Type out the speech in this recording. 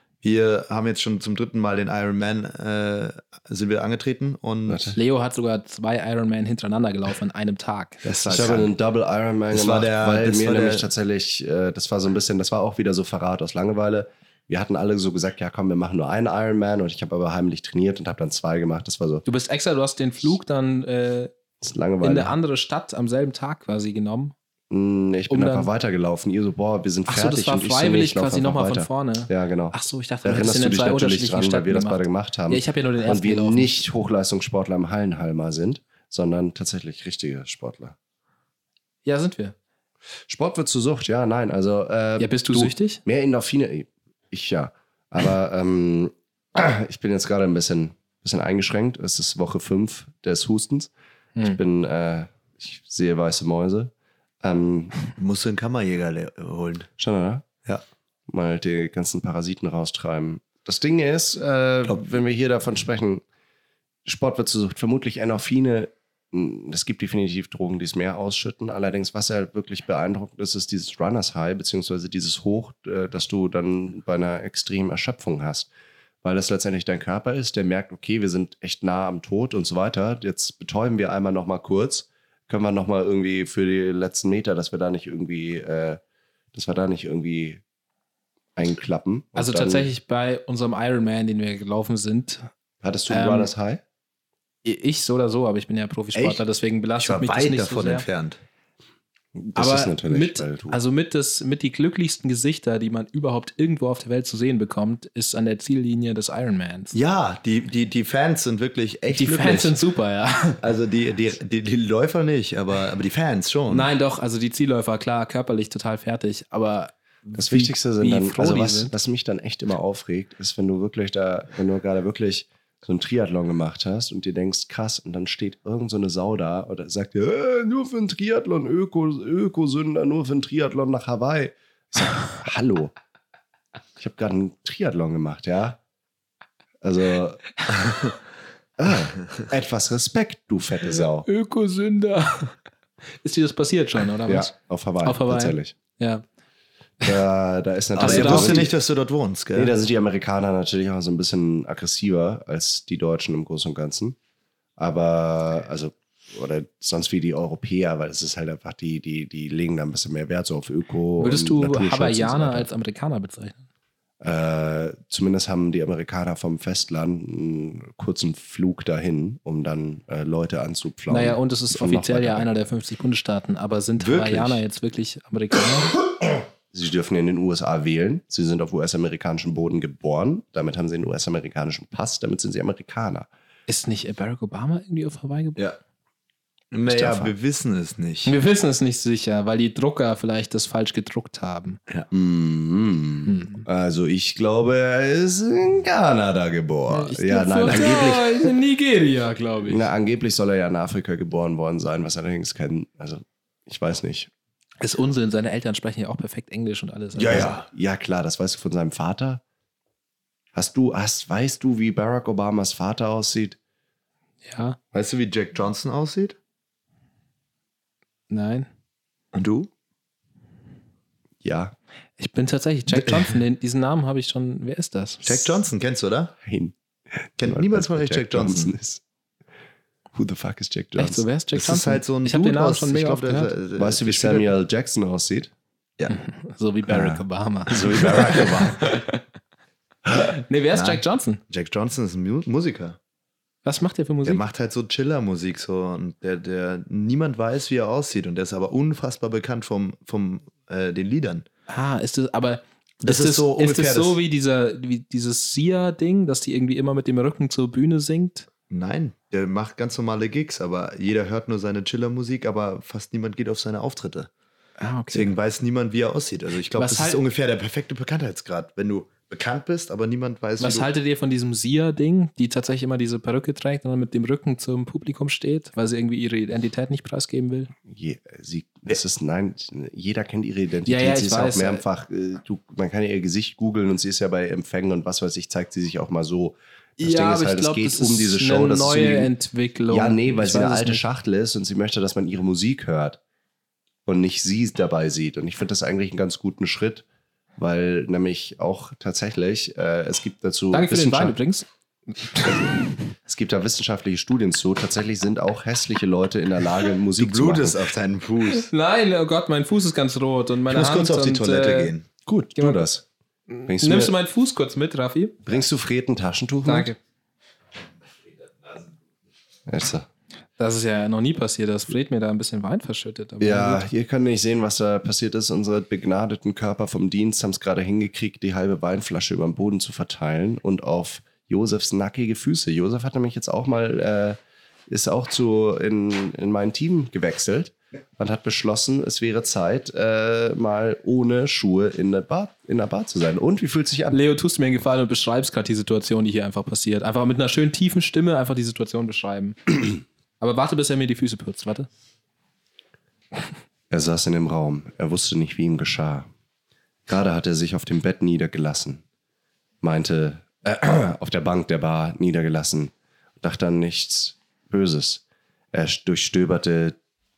Wir haben jetzt schon zum dritten Mal den Ironman äh, sind wir angetreten und Warte. Leo hat sogar zwei Ironman hintereinander gelaufen an einem Tag. das war Ich habe krank. einen Double Ironman Das gemacht, war der- weil das mir war der- nämlich tatsächlich, äh, das war so ein bisschen, das war auch wieder so Verrat aus Langeweile. Wir hatten alle so gesagt, ja komm, wir machen nur einen Ironman und ich habe aber heimlich trainiert und habe dann zwei gemacht. Das war so Du bist extra, du hast den Flug dann äh, das ist in Langeweile. eine andere Stadt am selben Tag quasi genommen. Mm, ich bin um einfach dann- weitergelaufen. Ihr so, boah, wir sind Ach so, fertig. das war und ich so, nee, freiwillig ich lauf quasi einfach nochmal von weiter. vorne. Ja, genau. Ach so, ich da dachte, du hättest erinnerst in du den dich zwei natürlich unterschiedlichen dran, weil Städten wir das gemacht. beide gemacht haben. Ja, ich habe ja nur den ersten und wir gelaufen. nicht Hochleistungssportler im Hallenhall mal sind, sondern tatsächlich richtige Sportler. Ja, sind wir. Sport wird zu Sucht, ja, nein. Also, äh, Ja, bist du, du- süchtig? Mehr Endorphine. äh, Ich ja. Aber ähm, ich bin jetzt gerade ein bisschen, bisschen eingeschränkt. Es ist Woche 5 des Hustens. Mhm. Hm. Ich bin, äh, ich sehe weiße Mäuse. Ähm, musst du einen Kammerjäger le- holen. schon, oder? Ja. Mal die ganzen Parasiten raustreiben. Das Ding ist, äh, Glaub- wenn wir hier davon sprechen, Sport wird zu Sucht, vermutlich Endorphine. mh, Es gibt definitiv Drogen, die es mehr ausschütten. Allerdings, was ja wirklich beeindruckend ist, ist dieses Runners High, beziehungsweise dieses Hoch, äh, das du dann bei einer extremen Erschöpfung hast. Weil das letztendlich dein Körper ist, der merkt, okay, wir sind echt nah am Tod und so weiter. Jetzt betäuben wir einmal nochmal kurz. Können wir nochmal irgendwie für die letzten Meter, dass wir da nicht irgendwie, äh, dass wir da nicht irgendwie einklappen. Und Also dann- tatsächlich bei unserem Ironman, den wir gelaufen sind, Hattest du ähm, Runners High? ich so oder so, aber ich bin ja Profisportler, Echt? deswegen Ich belastet war mich das weit nicht davon so sehr. entfernt. Das aber ist natürlich, mit, weil du also mit, das, mit die glücklichsten Gesichter, die man überhaupt irgendwo auf der Welt zu sehen bekommt, ist an der Ziellinie des Ironmans. Ja, die, die, die Fans sind wirklich echt die glücklich. Fans sind super, ja. also die, die, die, die Läufer nicht, aber, aber die Fans schon. Nein, doch, also die Zielläufer, klar, körperlich total fertig, aber Das wie- Wichtigste sind wie dann, froh also die was, sind. was mich dann echt immer aufregt, ist, wenn du wirklich da, wenn du gerade wirklich so einen Triathlon gemacht hast und dir denkst, krass, und dann steht irgend so eine Sau da oder sagt dir, äh, nur für einen Triathlon, Öko, Ökosünder, nur für einen Triathlon nach Hawaii. Ich sag, hallo, ich habe gerade einen Triathlon gemacht, ja? Also, ah, etwas Respekt, du fette Sau. Ökosünder. Ist dir das passiert schon, oder Ja, was? auf Hawaii, Auf Hawaii. tatsächlich. Ja. Da, da ist natürlich aber Also ihr da wusste sind die- nicht, dass du dort wohnst, gell? Nee, da sind die Amerikaner natürlich auch so ein bisschen aggressiver als die Deutschen im Großen und Ganzen. Aber, also, oder sonst wie die Europäer, weil es ist halt einfach, die, die, die legen da ein bisschen mehr Wert so auf Öko. Würdest und du Naturschutz und Hawaiianer so als Amerikaner bezeichnen? weiter. Äh, zumindest haben die Amerikaner vom Festland einen kurzen Flug dahin, um dann äh, Leute anzupflaumen. Naja, und es ist Von noch offiziell ja weiter einer weg. der 50 Bundesstaaten, aber sind Wirklich? Hawaiianer jetzt wirklich Amerikaner? Sie dürfen in den USA wählen. Sie sind auf US-amerikanischem Boden geboren. Damit haben sie einen US-amerikanischen Pass. Damit sind sie Amerikaner. Ist nicht Barack Obama irgendwie auf Hawaii geboren? ja. Naja, Stefan. wir wissen es nicht. Wir wissen es nicht sicher, weil die Drucker vielleicht das falsch gedruckt haben. Mhm. Hm. Also ich glaube, er ist in Kanada geboren. Ich ja, glaub, nein, so- angeblich, Ja, in Nigeria, glaube ich. na, angeblich soll er ja in Afrika geboren worden sein, was allerdings kein, also ich weiß nicht. Ist Unsinn, seine Eltern sprechen ja auch perfekt Englisch und alles. Ja, Also, ja. Ja klar, das weißt du von seinem Vater. Hast du, hast, weißt du, wie Barack Obamas Vater aussieht? Ja, Weißt du, wie Jack Johnson aussieht? nein. Und du? Ja, Ich bin tatsächlich Jack Johnson. Den, diesen Namen habe ich schon. Wer ist das? Jack Johnson, kennst du, oder? nein. Kennt Niemand niemand weiß, von wer euch Jack Johnson. ist. Who the fuck is Jack Echt so, Johnson? wer ist Jack Das Johnson? ist halt so ein ich habe den Dude Namen aus- schon ich mega glaub, oft der- gehört. der- der- weißt du, wie der spielt- Samuel Jackson aussieht? So wie Barack Ja. Obama. So wie Barack Obama. Nee, wer ist Nein. Jack Johnson? Jack Johnson ist ein Mu Musiker. Was macht der für Musik? Der macht halt so Chiller-Musik so und der, der niemand weiß, wie er aussieht und der ist aber unfassbar bekannt vom, vom äh, den Liedern. ah, ist das, aber. Das ist so ist ungefähr das so das- wie, dieser, wie dieses Sia-Ding, dass die irgendwie immer mit dem Rücken zur Bühne singt? Nein, der macht ganz normale Gigs, aber jeder hört nur seine Chiller-Musik, aber fast niemand geht auf seine Auftritte. Ah, okay. Deswegen weiß niemand, wie er aussieht. Also ich glaube, Was das halt- ist ungefähr der perfekte Bekanntheitsgrad, wenn du bekannt bist, aber niemand weiß, wie Was halt du haltet ihr von diesem Sia-Ding, die tatsächlich immer diese Perücke trägt und dann mit dem Rücken zum Publikum steht, weil sie irgendwie ihre Identität nicht preisgeben will? Je, sie, es ist, nein, jeder kennt ihre Identität. Ja, ja, sie ich ist weiß, auch mehrfach, äh, du, man kann ihr Gesicht googeln und sie ist ja bei Empfängen und was weiß ich, zeigt sie sich auch mal so. Das Ding ist halt, es glaub, geht um diese Show. eine das neue ist um Entwicklung. die, ja, nee, weil Ich sie eine weiß es alte nicht. Schachtel ist und sie möchte, dass man ihre Musik hört. und nicht sie dabei sieht. Und ich finde das eigentlich einen ganz guten Schritt, weil nämlich auch tatsächlich, äh, es gibt dazu Danke für den Wein Wissenschaft- übrigens. es gibt da wissenschaftliche Studien zu, tatsächlich sind auch hässliche Leute in der Lage, Musik zu machen. auf deinen Fuß. Nein, oh Gott, mein Fuß ist ganz rot und meine Ich muss Hand kurz auf die und, Toilette äh, gehen. Gut, Geh mal- tu das. Bringst du, mir, Nimmst du meinen Fuß kurz mit, Raffi? bringst du Fred ein Taschentuch Danke. mit? Also. Das ist ja noch nie passiert, dass Fred mir da ein bisschen Wein verschüttet. aber Ja, gut. ihr könnt nicht sehen, was da passiert ist. Unsere begnadeten Körper vom Dienst haben es gerade hingekriegt, die halbe Weinflasche über den Boden zu verteilen und auf Josefs nackige Füße. Josef hat nämlich jetzt auch mal, äh, ist auch zu in, in mein Team gewechselt und hat beschlossen, es wäre Zeit, äh, mal ohne Schuhe in der, Bar, in der Bar zu sein. Und wie fühlt sich an? Leo, tust mir einen Gefallen und beschreibst gerade die Situation, die hier einfach passiert. Einfach mit einer schönen tiefen Stimme einfach die Situation beschreiben. Aber warte, bis er mir die Füße putzt. Warte. Er saß in dem Raum, er wusste nicht, wie ihm geschah. Gerade hatte er sich auf dem Bett niedergelassen, meinte, äh, auf der Bank der Bar niedergelassen, dachte an nichts Böses. Er sch- durchstöberte